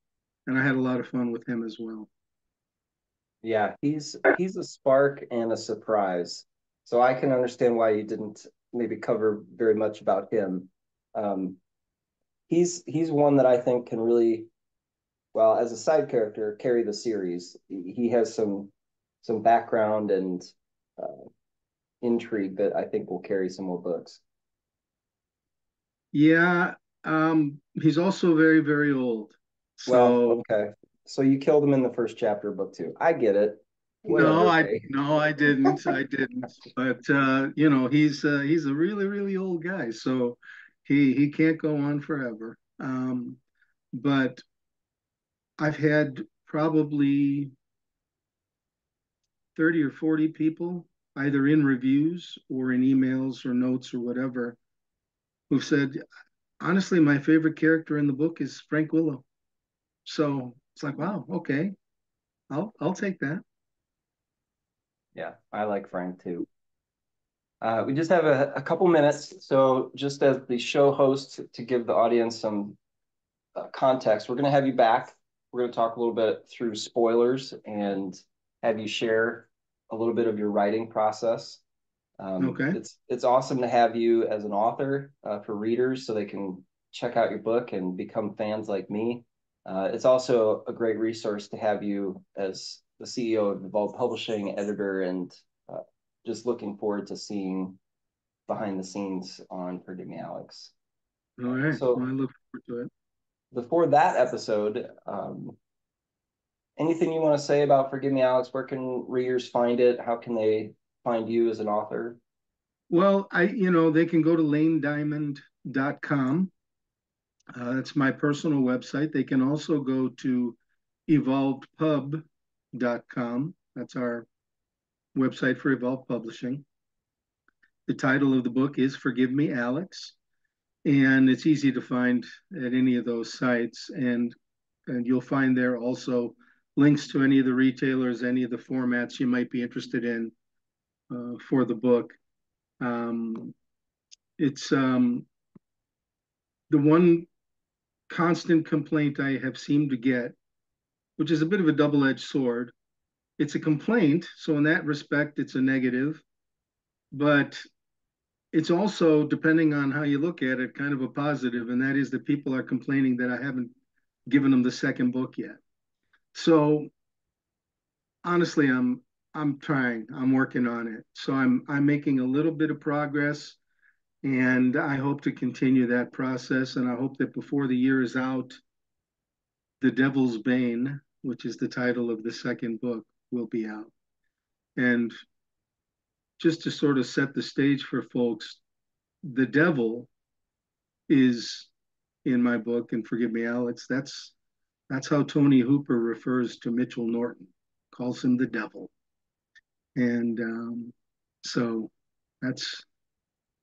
and I had a lot of fun with him as well. Yeah, he's he's a spark and a surprise. So I can understand why you didn't maybe cover very much about him. Um, he's he's one that I think can really well as a side character carry the series. He has some some background and uh, intrigue that I think will carry some more books. Yeah, um, he's also very very old. So, well, okay. so you killed him in the first chapter of book two. I get it. Whatever, no, I no, I didn't. I didn't. But uh, you know, he's uh, he's a really really old guy, so he he can't go on forever. Um, but I've had probably 30 or 40 people, either in reviews or in emails or notes or whatever, who've said, honestly, my favorite character in the book is Frank Willow. So it's like, wow, okay, I'll I'll take that. Yeah, I like Frank too. Uh, we just have a, a couple minutes, so just as the show host to give the audience some uh, context, we're going to have you back. We're going to talk a little bit through spoilers and have you share a little bit of your writing process. Um, okay. It's it's awesome to have you as an author uh, for readers, so they can check out your book and become fans like me. Uh, it's also a great resource to have you as the CEO of Evolved Publishing, editor, and uh, just looking forward to seeing behind the scenes on Forgive Me, Alex. All right. So well, I look forward to it. Before that episode, um, anything you want to say about Forgive Me, Alex? Where can readers find it? How can they find you as an author? Well, I you know they can go to lanediamond.com. Uh, that's my personal website. They can also go to evolvedpub.com. That's our website for Evolved Publishing. The title of the book is Forgive Me, Alex, and it's easy to find at any of those sites. And and you'll find there also links to any of the retailers, any of the formats you might be interested in uh, for the book. Um, it's um, the one constant complaint I have seemed to get, which is a bit of a double edged sword. It's a complaint, so in that respect, it's a negative, but it's also, depending on how you look at it, kind of a positive, and that is that people are complaining that I haven't given them the second book yet. So honestly, I'm I'm trying. I'm working on it. So I'm I'm making a little bit of progress, and I hope to continue that process. And I hope that before the year is out, the Devil's Bane, which is the title of the second book, will be out. And just to sort of set the stage for folks, the devil is in my book, and forgive me, Alex. That's that's how Tony Hooper refers to Mitchell Norton, calls him the devil. And um, so that's,